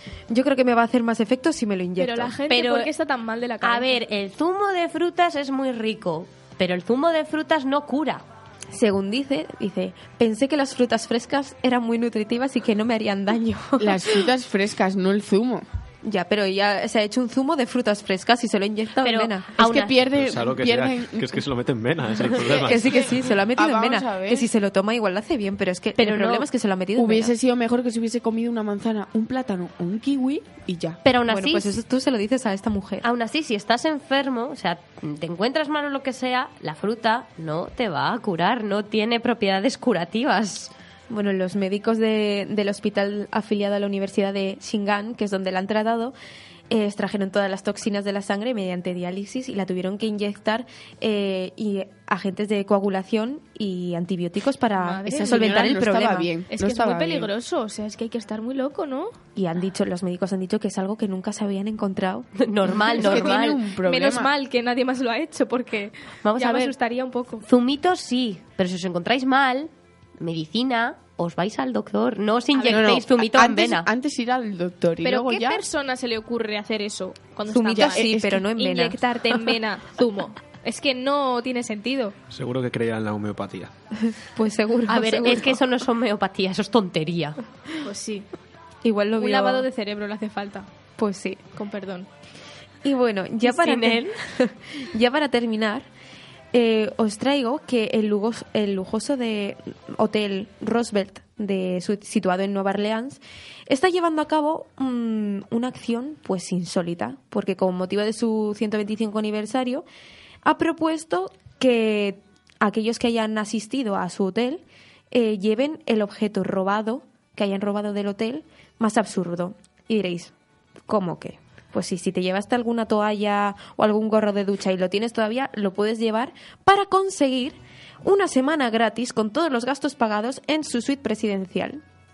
yo creo que me va a hacer más efecto si me lo inyecto. Pero la gente, Pero- ¿por qué está tan mal de la cabeza? A ver, el zumo de frutas es muy rico, pero el zumo de frutas no cura. Según dice, dice, pensé que las frutas frescas eran muy nutritivas y que no me harían daño. Las frutas frescas, no el zumo. Ya, pero ya se ha hecho un zumo de frutas frescas y se lo inyecta Pero- en vena. Es Aún que así. pierde, O sea, lo que, sea, pierden- que es que se lo meten en vena, ese es el problema. Que sí, Eh, que sí, se lo ha metido Ah, en vamos a vena. ver. Que si se lo toma igual lo hace bien, pero es que Pero el no, problema es que se lo ha metido en Hubiese vena. sido mejor que se hubiese comido una manzana, un plátano o un kiwi y ya. Pero aún bueno, así, Ah. pues eso tú se lo dices a esta mujer. Aún así, si estás enfermo, o sea, te encuentras mal o lo que sea, la fruta no te va a curar, no tiene propiedades curativas. Bueno, los médicos de- del hospital afiliado a la Universidad de Shingan, que es donde la han tratado, eh, extrajeron todas las toxinas de la sangre mediante diálisis y la tuvieron que inyectar eh, y agentes de coagulación y antibióticos para Madre eso, mía, solventar el no estaba problema. bien. Es No que es muy estaba bien. peligroso, o sea, es que hay que estar muy loco, ¿no? Y han dicho, los médicos han dicho que es algo que nunca se habían encontrado. Normal, Es que tiene normal. un problema. Menos mal que nadie más lo ha hecho porque Vamos ya a me ver. asustaría un poco. Zumito sí, pero si os encontráis mal, medicina, os vais al doctor, no os No, inyectéis no, zumito en antes, vena. Antes ir al doctor y Pero luego ¿qué ya. persona se le ocurre hacer eso cuando Zumito está mal? sí, es pero que no en vena. Inyectarte en vena zumo. Es que no tiene sentido. Seguro que creía en la homeopatía. Pues seguro. A ver, seguro. es que eso no es homeopatía, eso es tontería. Pues sí. Igual lo Un vio- lavado de cerebro le hace falta, Pues sí. con perdón. Y bueno, ya Y para, sin ter- él. ya para terminar, eh, os traigo que el, lugos- el lujoso de Hotel Roosevelt, de, su- situado en Nueva Orleans, está llevando a cabo mm, una acción pues insólita, porque con motivo de su 125 aniversario, ha propuesto que aquellos que hayan asistido a su hotel eh, lleven el objeto robado, que hayan robado del hotel, más absurdo. Y diréis, ¿cómo que? Pues sí, si te llevaste alguna toalla o algún gorro de ducha y lo tienes todavía, lo puedes llevar para conseguir una semana gratis con todos los gastos pagados en su suite presidencial.